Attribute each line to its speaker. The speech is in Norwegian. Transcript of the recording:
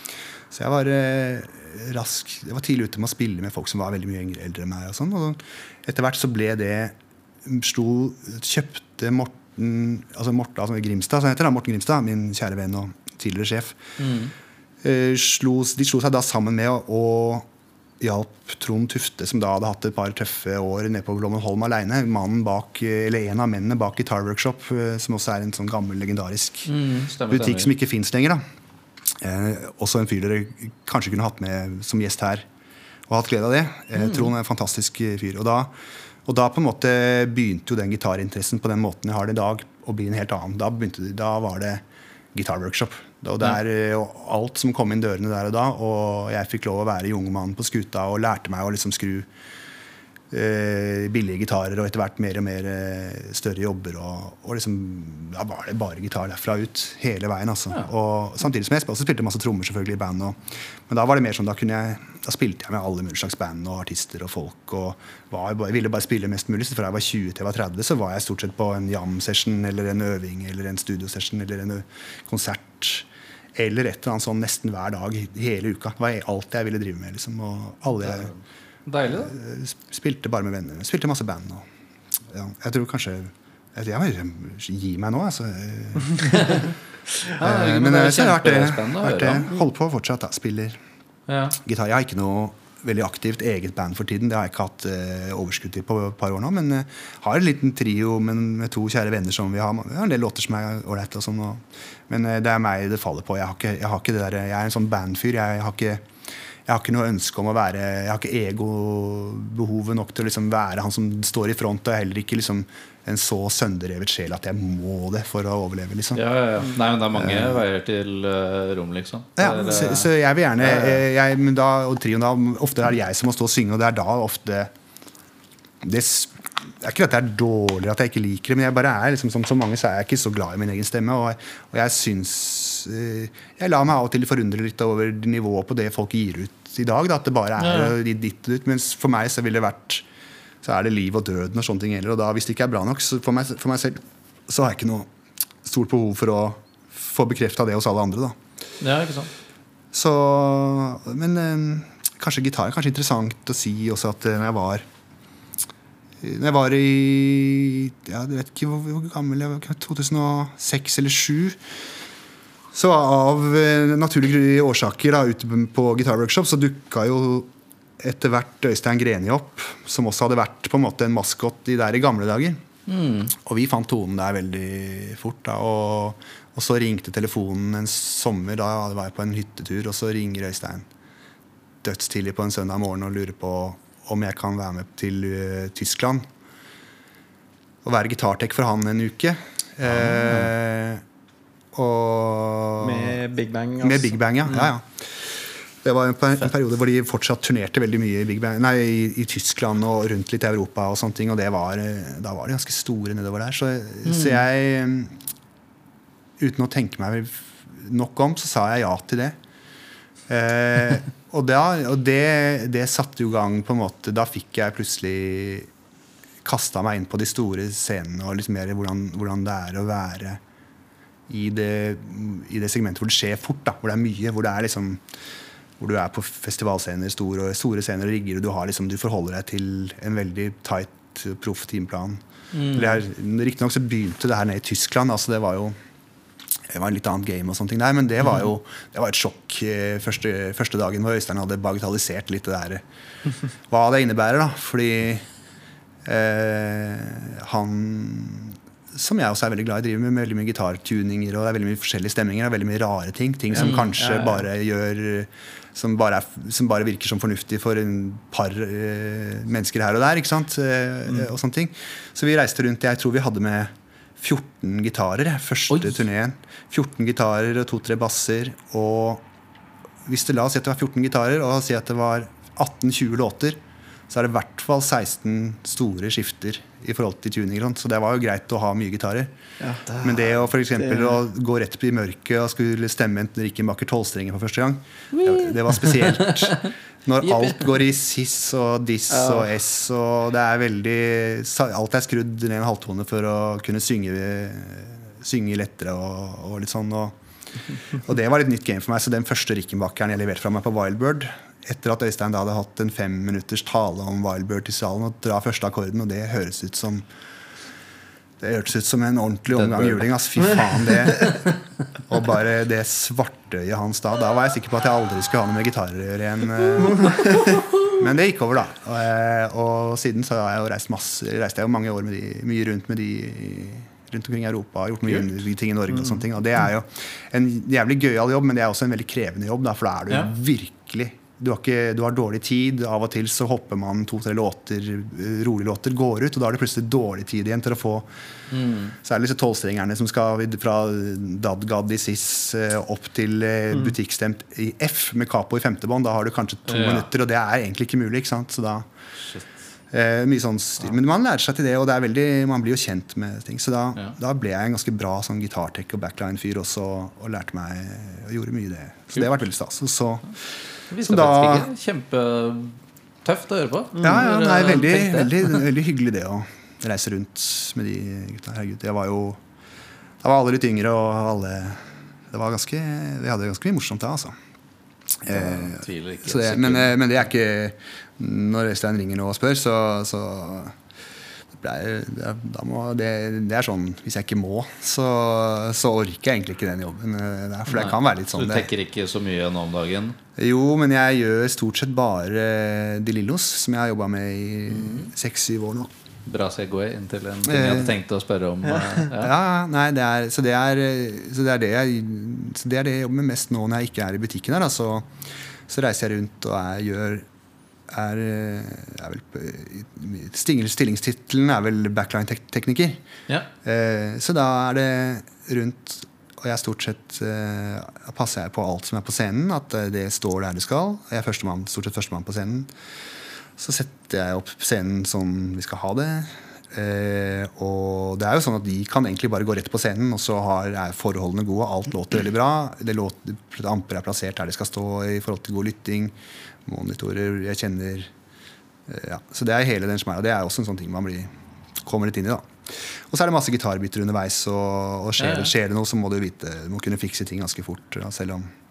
Speaker 1: så jeg var eh, rask Jeg var tidlig ute med å spille med folk som var veldig mye eldre enn meg. Og sånn, og etter hvert så ble det sto, Kjøpte Morten altså Morta altså Grimstad, som heter da, Morten Grimstad, min kjære venn og tidligere sjef. eh, slo, de slo seg da sammen med og, og hjalp Trond Tufte, som da hadde hatt et par tøffe år nede på Glommenholm aleine. Mannen bak, eller En av mennene bak Guitar Workshop, eh, som også er en sånn gammel, legendarisk
Speaker 2: Mm, stemmer,
Speaker 1: butikk
Speaker 2: stemmer.
Speaker 1: som ikke fins lenger. da eh, Også en fyr dere kanskje kunne hatt med som gjest her og hatt glede av det. Eh,
Speaker 2: Mm.
Speaker 1: Trond er en fantastisk eh, fyr. Og da, og da på en måte begynte jo den gitarinteressen på den måten jeg har det i dag, å bli en helt annen. Da, begynte, da var det gitarworkshop. Og det er eh, og alt som kom inn dørene der og da. Og jeg fikk lov å være jungmann på skuta og lærte meg å liksom skru billige gitarer og etter hvert mer og mer eh, større jobber. Og, og liksom, da var det bare gitar derfra ut hele veien. Altså. Og samtidig som jeg også spilte masse trommer selvfølgelig i band. Og, men da var det mer sånn, da, kunne jeg, da spilte jeg med alle mulige slags band og artister og folk. Og var, Jeg ville bare spille mest mulig. Så fra jeg var 20 til jeg var 30, så var jeg stort sett på en jam-session eller en øving eller en studiosession eller en konsert. Eller et eller annet sånn nesten hver dag hele uka. Det var alt jeg ville drive med. Liksom. Og alle jeg
Speaker 2: Deilig, da.
Speaker 1: Spilte bare med venner. Spilte masse band. Og, ja, jeg tror kanskje Jeg, jeg, må gi meg nå, altså.
Speaker 2: Ja,
Speaker 1: Eh,
Speaker 2: men
Speaker 1: Men
Speaker 2: det er
Speaker 1: eh, vært det. Holder på fortsatt. da, Spiller
Speaker 2: Ja.
Speaker 1: gitar. Jeg har ikke noe veldig aktivt eget band for tiden. Det har jeg ikke hatt eh, overskudd til på et par år nå. Men eh, har en liten trio med, med to kjære venner som vi har. Vi har en del låter som er ålreite. og sånn, Men eh, det er meg det faller på. Jeg har ikke, jeg har ikke det der, jeg er en sånn bandfyr. Jeg har ikke jeg har ikke noe ønske om å være Jeg har ikke egobehovet nok til å liksom være han som står i front, og jeg er heller ikke liksom en så sønderrevet sjel at jeg må det for å overleve. liksom
Speaker 2: Ja, ja, ja. Nei, men det er mange veier til uh, rom, liksom.
Speaker 1: Ja,
Speaker 2: Det
Speaker 1: så,
Speaker 2: eh,
Speaker 1: så jeg vil gjerne jeg, men da, Og trioen da Ofte er det jeg som må stå og synge, og det er da ofte Det er ikke at det er dårligere at jeg ikke liker det, men jeg bare er liksom, som så mange så er jeg ikke så glad i min egen stemme. Og, og jeg syns eh, Jeg lar meg av og til forundre litt over nivået på det folk gir ut i dag. Da, at det bare er
Speaker 2: Ja.
Speaker 1: eh, ditt ut. Mens for meg så ville det vært Så er det liv og døden og sånne ting gjelder. Og da, hvis det ikke er bra nok så for, meg, for meg selv, så har jeg ikke noe stort behov for å få bekrefta det hos alle andre. da
Speaker 2: ja, ikke sant.
Speaker 1: så, men eh, kanskje gitar er kanskje interessant å si også at eh, når jeg var Når jeg var i ja, Jeg vet ikke hvor, hvor gammel jeg var, 2006 eller 2007. Så av eh, naturlige årsaker da, ute på Guitar Workshop så dukka jo etter hvert Øystein Greni opp, som også hadde vært på en måte en maskot i der i gamle dager. Og vi fant tonen der veldig fort. Da, og, og så ringte telefonen en sommer. Da var jeg på en hyttetur, og så ringer Øystein dødstidlig på en søndag morgen og lurer på om jeg kan være med til uh, Tyskland. Og være gitartek for han en uke. Eh, og
Speaker 3: Med Big Bang.
Speaker 1: med
Speaker 3: altså.
Speaker 1: Big Bang, ja. ja, ja. Det var en, per- en periode hvor de fortsatt turnerte veldig mye i, Big Bang, nei, i, i Tyskland og rundt litt i Europa. Og sånne ting, og det var, eh, da var de ganske store nedover der. Så, så jeg, eh, uten å tenke meg nok om, så sa jeg ja til det. Eh, og da, og det, det satte jo gang på en måte Da fikk jeg plutselig kasta meg inn på de store scenene og litt mer hvordan, hvordan det er å være i det, i det segmentet hvor det skjer fort. Da, hvor det er mye. Hvor, det er liksom, hvor du er på festivalscener, store, store scener og rigger, og du, har liksom, du forholder deg til en veldig tight, proff timeplan.
Speaker 2: Mm.
Speaker 1: Riktignok så begynte det her nede i Tyskland. altså det var jo det var en litt annet game, og sånne ting der, men det var jo det var et sjokk eh, første, første dagen hvor Øystein hadde bagatellisert litt det der hva det innebærer. da, Fordi eh, han som jeg også er veldig glad i, driver med med veldig mye gitartuninger og det er veldig mye forskjellige stemninger og veldig mye rare ting. Ting som kanskje
Speaker 3: ja, ja.
Speaker 1: bare gjør som bare, er, som bare virker som fornuftig for en par eh, mennesker her og der. ikke sant? Mm. og sånne ting. Så vi reiste rundt. Jeg tror vi hadde med 14 gitarer første
Speaker 2: Oi.
Speaker 1: turneen. 14 gitarer og to-tre basser. Og hvis det la oss si at det var 14 gitarer, og si at det var 18-20 låter, så er det i hvert fall 16 store skifter i forhold til tuning. Så det var jo greit å ha mye gitarer.
Speaker 3: Ja.
Speaker 1: Men det å for eksempel
Speaker 3: det-
Speaker 1: å gå rett i mørket og skulle stemme en Rickenbacker 12-strenger for første gang, det, det var spesielt. Når alt går i sis og diss og s, og det er veldig Alt er skrudd ned en halvtone for å kunne synge, synge lettere og, og litt sånn. Og, og det var et nytt game for meg. Så den første Rickenbackeren jeg leverte fra meg på Wildbird etter at Øystein da hadde hatt en fem minutters tale om Wildbird i salen og dra første akkorden, og det høres ut som Det hørtes ut som en ordentlig omgang juling. ass. Fy faen, det. Og bare det svartøyet hans da. Da var jeg sikker på at jeg aldri skulle ha noe med gitarer å gjøre igjen. eh. Men det gikk over, da. Og, eh, og siden så har jeg jo reist masse reiste jeg jo mange år med de, mye rundt med de rundt omkring i Europa. Gjort mye ting i Norge. Og sånne ting Og det er jo en jævlig gøyal jobb, men det er også en veldig krevende jobb. Da, for da er du virkelig du har, ikke, du har dårlig tid. Av og til så hopper man to-tre låter, eh, rolige låter, går ut, og da er det plutselig dårlig tid igjen til å få Særlig disse tolvstrengerne som skal fra Dadgad i SIS eh, opp til mm. butikkstemt i F med capo i femte bånd. Da har du kanskje to
Speaker 2: Ja.
Speaker 1: minutter, og det er egentlig ikke mulig. ikke sant? Så da eh, mye sånn styr. Men man lærer seg til det, og det veldig, man blir jo kjent med ting. Så da,
Speaker 2: Ja.
Speaker 1: da ble jeg en ganske bra sånn gitartech og backline-fyr også, og lærte meg og gjorde mye det. Så det har vært veldig stas. Og så Så da-
Speaker 2: Kjempetøft å høre på.
Speaker 1: Ja, ja, nei, veldig, veldig, veldig hyggelig det å reise rundt med de gutta. Herregud, jeg var jo Da var alle litt yngre, og alle Det var ganske Vi hadde ganske mye morsomt da, altså. Eh, det, men, eh, men det er ikke Når Øystein ringer nå og spør, så, så det er, det, er, det, det er sånn Hvis jeg ikke må, så, så orker jeg egentlig ikke den jobben. eh, der, For det kan være litt sånn
Speaker 2: Du tenker ikke så mye nå om dagen?
Speaker 1: jo, men jeg gjør stort sett bare De Lillos, som jeg har jobba med i seks-syv år nå.
Speaker 2: Bra Segway inntil en ting jeg hadde tenkt å spørre om. eh,
Speaker 1: Ja,
Speaker 2: Ja.
Speaker 1: nei, det er, så, det er, så det er det jeg Så det er det jeg jobber med mest nå når jeg ikke er i butikken her. Da, så, så reiser jeg rundt og jeg gjør er, er vel Stillingstittelen er vel backline-tekniker.
Speaker 2: Ja.
Speaker 1: Eh, så da er det rundt Og jeg stort sett eh, passer jeg på alt som er på scenen. At eh, det står der det skal. Jeg er førstemann, stort sett førstemann på scenen. Så setter jeg opp scenen som vi skal ha det. Eh, og det er jo sånn at de kan egentlig bare gå rett på scenen, og så har, er forholdene gode. Alt låter veldig bra. Det låter, Amper er plassert der de skal stå i forhold til god lytting. Monitorer jeg kjenner eh, ja. Så det er hele den smæra. Det er også en sånn ting man blir, kommer litt inn i. da Og så er det masse gitarbytter underveis, og, og skjer,
Speaker 2: Ja, ja.
Speaker 1: skjer det noe, så må du vite Du må kunne fikse ting ganske fort. Da, selv om